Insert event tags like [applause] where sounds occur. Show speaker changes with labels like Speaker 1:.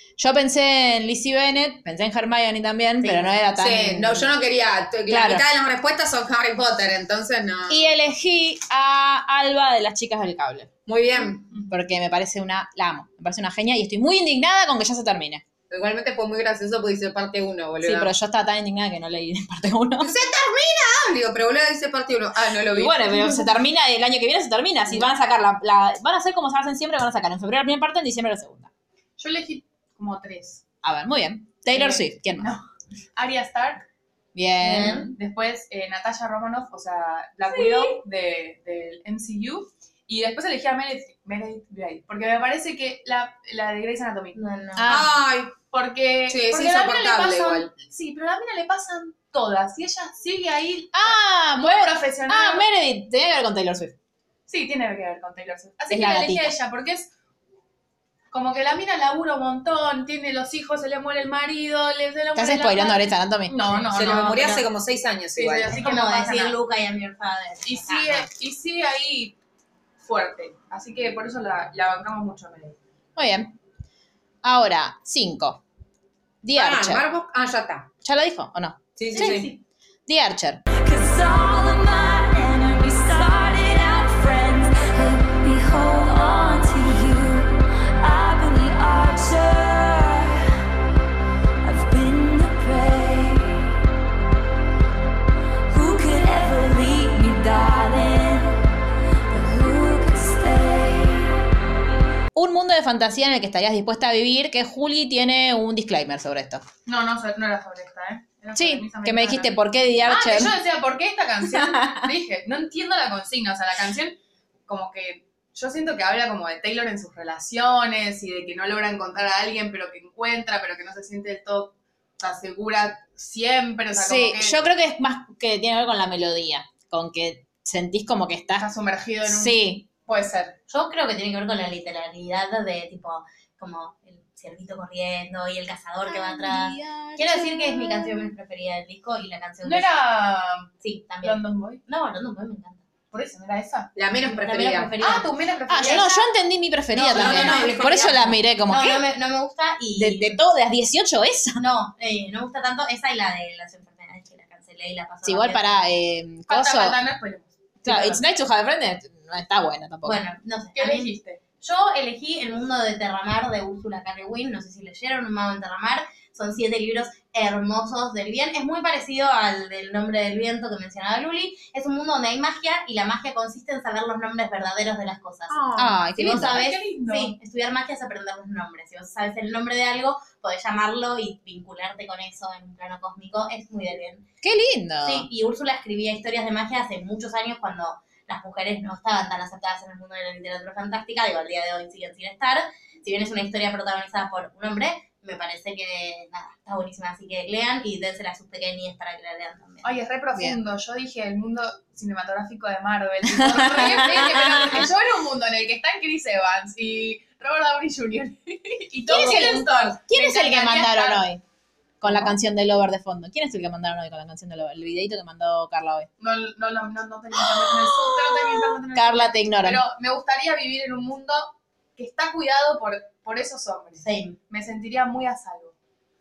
Speaker 1: Yo pensé en Lizzie Bennett, pensé en Hermione también, pero no era tan.
Speaker 2: Sí, no, yo no quería. t-
Speaker 1: Claro.
Speaker 2: La mitad de las respuestas son Harry Potter, entonces no.
Speaker 1: Y elegí a Alba de las chicas del cable.
Speaker 2: Muy bien.
Speaker 1: Porque me parece una. La amo. Me parece una genia y estoy muy indignada con que ya se termine.
Speaker 2: Igualmente fue muy gracioso porque dice parte 1, boludo.
Speaker 1: Sí, pero yo estaba tan indignada que no leí [laughs] parte 1.
Speaker 2: ¡Se termina! Digo, pero boludo dice parte 1. Ah, no lo vi.
Speaker 1: Y bueno, pero se termina, el año que viene se termina. Si van a sacar la, la- Van a hacer como se hacen siempre, van a sacar en febrero la primera parte, en diciembre la segunda.
Speaker 3: Yo elegí como tres.
Speaker 1: A ver, muy bien. Taylor Swift, ¿quién más?
Speaker 3: No. Arya Stark.
Speaker 1: Bien.
Speaker 3: Después eh, Natalia Romanoff, o sea, la Widow de, del MCU. Y después elegí a Meredith, Meredith Grey. Porque me parece que la, la de Grey's Anatomy.
Speaker 4: No, no.
Speaker 1: Ah,
Speaker 2: Ay,
Speaker 3: Porque,
Speaker 2: Sí, es
Speaker 3: porque a la mina
Speaker 2: insoportable
Speaker 3: le pasan,
Speaker 2: igual.
Speaker 3: Sí, pero a la mina le pasan todas. Y ella sigue ahí.
Speaker 1: ah,
Speaker 3: Muy
Speaker 1: bueno.
Speaker 3: profesional.
Speaker 1: Ah, Meredith, tenía que ver con Taylor Swift.
Speaker 3: Sí, tiene que ver con Taylor Swift. Así
Speaker 1: Es
Speaker 3: que
Speaker 1: la
Speaker 3: la elegí a
Speaker 1: gatita.
Speaker 3: ella porque es como que la mina labura un montón, tiene los hijos, se le muere el marido, le se le muere
Speaker 1: ¿Estás
Speaker 3: la
Speaker 1: spoileando
Speaker 3: madre.
Speaker 1: Grey's Anatomy?
Speaker 3: No, no,
Speaker 2: se
Speaker 3: no.
Speaker 2: lo murió
Speaker 3: pero-
Speaker 2: hace como 6 años
Speaker 3: Sí,
Speaker 2: igual.
Speaker 3: sí,
Speaker 4: Es
Speaker 3: así que
Speaker 4: como
Speaker 3: no pasa
Speaker 4: decir
Speaker 3: nada.
Speaker 4: Luca y I'm your father.
Speaker 3: Y eh,
Speaker 4: Ajá.
Speaker 3: sigue, y sigue ahí fuerte. Así que por eso la, la bancamos mucho a Meredith.
Speaker 1: Muy bien. Ahora, 5. The
Speaker 2: Ah,
Speaker 1: Archer.
Speaker 2: Marvel- ah, ya está.
Speaker 1: ¿Ya lo dijo o no?
Speaker 2: Sí, sí,
Speaker 1: Sí,
Speaker 2: sí.
Speaker 1: The Archer.
Speaker 5: Cause all of my enemies started out friends. Let me hold on to you. I've been the archer. I've been the prey. Who could ever leave me, darling? But who could stay?
Speaker 1: Un mundo de fantasía en el que estarías dispuesta a vivir, que Juli tiene un disclaimer sobre esto.
Speaker 3: No, no, so- no era sobre esta, ¿eh? Era sobre
Speaker 1: Sí,
Speaker 3: Miss
Speaker 1: que me
Speaker 3: Americana.
Speaker 1: dijiste por qué The
Speaker 3: Ah,
Speaker 1: Archer.
Speaker 3: que yo decía, ¿por qué esta
Speaker 1: [laughs]
Speaker 3: canción? Dije, no entiendo la consigna. O sea, la canción, como que yo siento que habla como de Taylor en sus relaciones y de que no logra encontrar a alguien, pero que encuentra, pero que no se siente del todo tan segura siempre. O sea,
Speaker 1: Sí,
Speaker 3: como que
Speaker 1: yo creo que es más que tiene que ver con la melodía, con que sentís como que
Speaker 3: está
Speaker 1: estás...
Speaker 3: sumergido en un.
Speaker 1: Sí,
Speaker 3: Puede ser.
Speaker 4: Yo creo que tiene que ver con la literalidad de tipo, como el ciervito corriendo y el cazador que va atrás. Quiero decir que es mi canción menos preferida del disco y la canción
Speaker 3: ¿No
Speaker 4: que-
Speaker 3: era
Speaker 4: Sí, también.
Speaker 3: London Boy?
Speaker 4: No, no, no, me encanta.
Speaker 3: Por eso, ¿no era esa?
Speaker 2: La menos
Speaker 4: La menos
Speaker 2: preferida.
Speaker 4: preferida.
Speaker 3: Ah, tu menos preferida.
Speaker 1: Ah, yo no, yo entendí mi preferida
Speaker 4: No, no,
Speaker 1: también. eh,
Speaker 2: no, no,
Speaker 1: Por
Speaker 2: preferida
Speaker 1: eso la
Speaker 2: no.
Speaker 1: miré como,
Speaker 4: no,
Speaker 1: ¿qué?
Speaker 4: no me, no me gusta y...
Speaker 1: De, de todas, 18 esa.
Speaker 4: No, eh, no me gusta tanto esa y la de las enfermedades que la cancelé y la pasó.
Speaker 1: Sí, igual
Speaker 4: rápido.
Speaker 1: para... Eh,
Speaker 3: Falta,
Speaker 1: coso.
Speaker 3: falta, no spoilemos.
Speaker 1: Claro,
Speaker 3: Sí,
Speaker 1: It's Nice to Have a Friend no está buena tampoco.
Speaker 4: Bueno, no sé.
Speaker 3: ¿Qué
Speaker 4: a mí-
Speaker 3: elegiste?
Speaker 4: Yo elegí El mundo de Terramar de Úrsula K. Le Guin, no sé si leyeron Un mago en Terramar, son siete libros hermosos del bien, es muy parecido al del nombre del viento que mencionaba Luli, es un mundo donde hay magia y la magia consiste en saber los nombres verdaderos de las cosas.
Speaker 2: Ah.
Speaker 1: Ay, qué
Speaker 4: si vos
Speaker 1: lindo.
Speaker 4: sabés,
Speaker 3: qué lindo.
Speaker 4: sí, estudiar magia es aprender los nombres, si vos sabes el nombre de algo, podés llamarlo y vincularte con eso en un plano cósmico, es muy del bien.
Speaker 1: Qué lindo.
Speaker 4: Sí, y Úrsula escribía historias de magia hace muchos años cuando las mujeres no estaban tan aceptadas en el mundo de la literatura fantástica, digo, al día de hoy siguen sin estar. Si bien es una historia protagonizada por un hombre, me parece que nada, está buenísima, así que lean y dénsela a sus pequeñas para que la lean también.
Speaker 3: Ay, es re profundo. Yo dije el mundo cinematográfico de Marvel. tipo, re pele, pero porque yo era un mundo en el que están Chris Evans y Robert Downey Jr. [laughs] y Tom
Speaker 1: ¿Quién es el-
Speaker 3: Hiddleston.
Speaker 1: ¿Quién
Speaker 3: Me
Speaker 1: es el que
Speaker 3: encantaría
Speaker 1: mandaron
Speaker 3: estar-
Speaker 1: hoy? Con la canción de Lover de fondo. ¿Quién es el que mandaron hoy con la canción de Lover? El videito que mandó Carla hoy.
Speaker 3: No, no, no, no, no tenía internet en el sur, no tenía internet en el sur.
Speaker 1: Carla te ignora.
Speaker 3: Pero me gustaría vivir en un mundo que está cuidado por, por esos hombres.
Speaker 4: Same.
Speaker 3: Me sentiría muy a salvo.